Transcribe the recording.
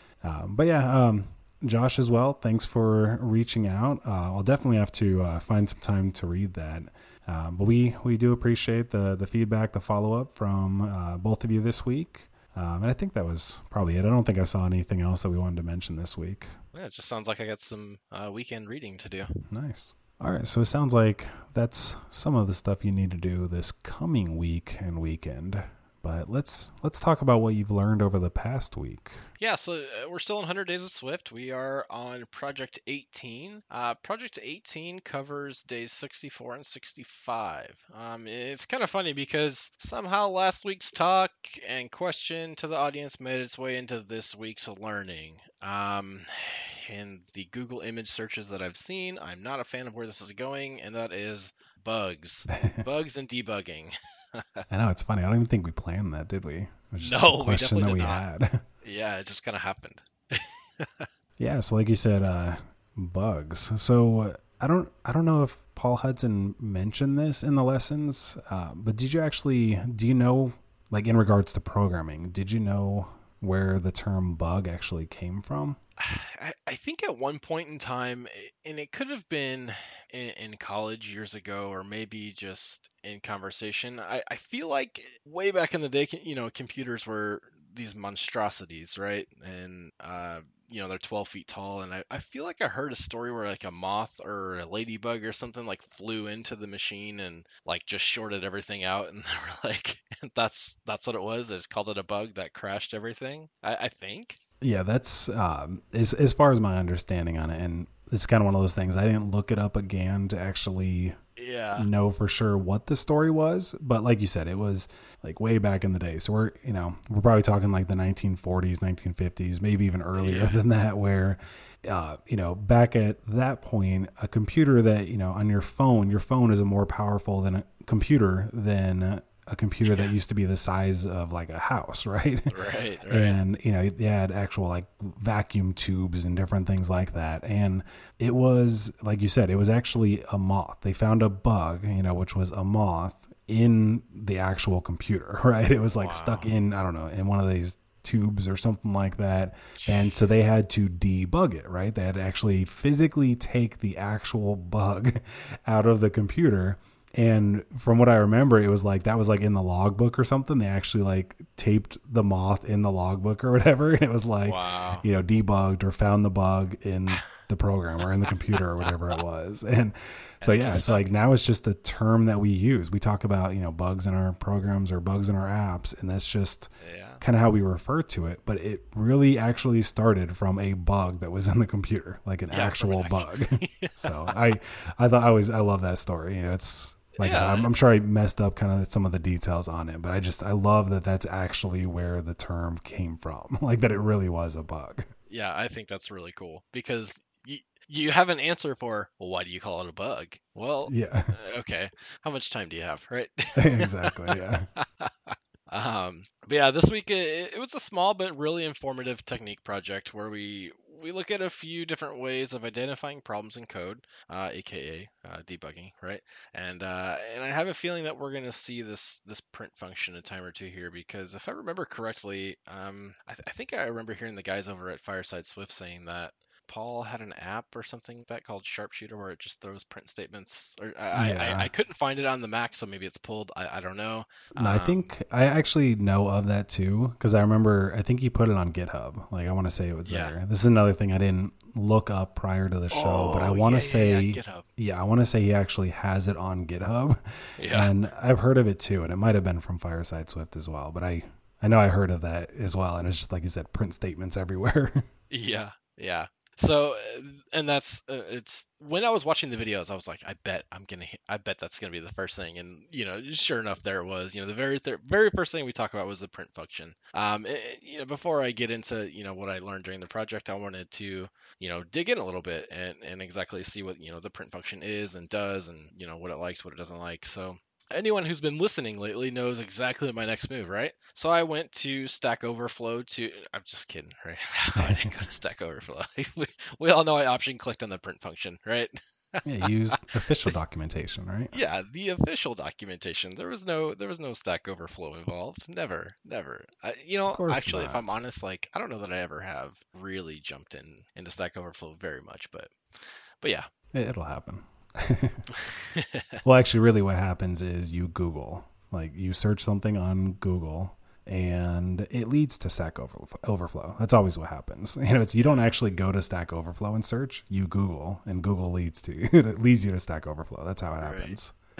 Um, but yeah, um, Josh as well. Thanks for reaching out. Uh, I'll definitely have to uh, find some time to read that. Uh, but we we do appreciate the the feedback, the follow up from uh, both of you this week. Um, and I think that was probably it. I don't think I saw anything else that we wanted to mention this week. Yeah, it just sounds like I got some uh, weekend reading to do. Nice. All right, so it sounds like that's some of the stuff you need to do this coming week and weekend. But let's let's talk about what you've learned over the past week. Yeah, so uh, we're still in 100 Days of Swift. We are on Project 18. Uh, Project 18 covers days 64 and 65. Um, it's kind of funny because somehow last week's talk and question to the audience made its way into this week's learning. Um, in the Google image searches that I've seen, I'm not a fan of where this is going, and that is bugs, bugs and debugging. I know it's funny. I don't even think we planned that, did we? It was just no, a question that we not. had. yeah, it just kind of happened. yeah, so like you said, uh, bugs. So I don't, I don't know if Paul Hudson mentioned this in the lessons, uh, but did you actually, do you know, like in regards to programming, did you know where the term bug actually came from? I, think at one point in time, and it could have been in, in college years ago, or maybe just in conversation. I, I feel like way back in the day, you know, computers were these monstrosities, right? And uh, you know they're 12 feet tall and I, I feel like i heard a story where like a moth or a ladybug or something like flew into the machine and like just shorted everything out and they were like that's that's what it was they just called it a bug that crashed everything i, I think yeah, that's um, as as far as my understanding on it, and it's kind of one of those things. I didn't look it up again to actually yeah. know for sure what the story was, but like you said, it was like way back in the day. So we're, you know, we're probably talking like the 1940s, 1950s, maybe even earlier Yeah. than that, where, uh, you know, back at that point, a computer that, you know, on your phone, your phone is a more powerful than a computer than a computer that used to be the size of like a house, right? Right, right. and you know they had actual like vacuum tubes and different things like that. And it was like you said it was actually a moth. They found a bug you know which was a moth in the actual computer right? It was like stuck in i don't know in one of these tubes or something like that. And so they had to debug it right? They had to actually physically take the actual bug out of the computer and from what I remember, it was like that was like in the logbook or something. They actually like taped the moth in the logbook or whatever. And it was like, Wow. you know, debugged or found the bug in the program or in the computer or whatever it was. And so, yeah, it's like now it's just a term that we use. We talk about, you know, bugs in our programs or bugs in our apps. And that's just Yeah. kind of how we refer to it. But it really actually started from a bug that was in the computer, like an Yeah, actual bug. so I, I thought I was, I love that story. You know, it's, like I Yeah. I'm, I'm sure I messed up kind of some of the details on it, but I just I love that that's actually where the term came from, like that it really was a bug. Yeah, I think that's really cool because you you have an answer for well, why do you call it a bug? Well, Yeah, uh, okay. How much time do you have, right? exactly. Yeah, um, but yeah, this week it, it was a small but really informative technique project where we we look at a few different ways of identifying problems in code, uh, aka uh, debugging, right? And uh, and I have a feeling that we're going to see this this print function a time or two here because if I remember correctly, um, I, th- I think I remember hearing the guys over at Fireside Swift saying that. Paul had an app or something like that called Sharpshooter where it just throws print statements. Or I, I, Yeah. I, I couldn't find it on the Mac, so maybe it's pulled. I, I don't know. no, I Um, think I actually know of that too because I remember I think he put it on GitHub. Like I want to say it was Yeah. there. This is another thing I didn't look up prior to the show, but I Oh, want to yeah, say, yeah, GitHub. yeah, I want to say he actually has it on GitHub, Yeah. and I've heard of it too, and it might have been from Fireside Swift as well, but I. I know I heard of that as well, and it's just like you said, print statements everywhere. Yeah, yeah. So, and that's uh, it's when I was watching the videos, I was like, I bet I'm gonna, I bet that's gonna be the first thing, and you know, sure enough, there it was. You know, the very th- very first thing we talk about was the print function. Um, eh, eh, you know, before I get into you know what I learned during the project, I wanted to you know dig in a little bit and and exactly see what you know the print function is and does, and you know what it likes, what it doesn't like. So. Anyone who's been listening lately knows exactly my next move, right? So I went to Stack Overflow to. I'm just kidding, right? I didn't go to Stack Overflow. we, we all know I option clicked on the print function, right? yeah, use official documentation, right? Yeah, the official documentation. There was no there was no Stack Overflow involved. Never, never. I, you know, actually, if I'm honest, like I don't know that I ever have really jumped in into Stack Overflow very much, but but yeah. It'll happen. well, actually, really, what happens is you Google, like you search something on Google, and it leads to Stack Overflow. That's always what happens. You know, it's you don't actually go to Stack Overflow and search. You Google, and Google leads to you. it leads you to Stack Overflow. That's how it Right. happens.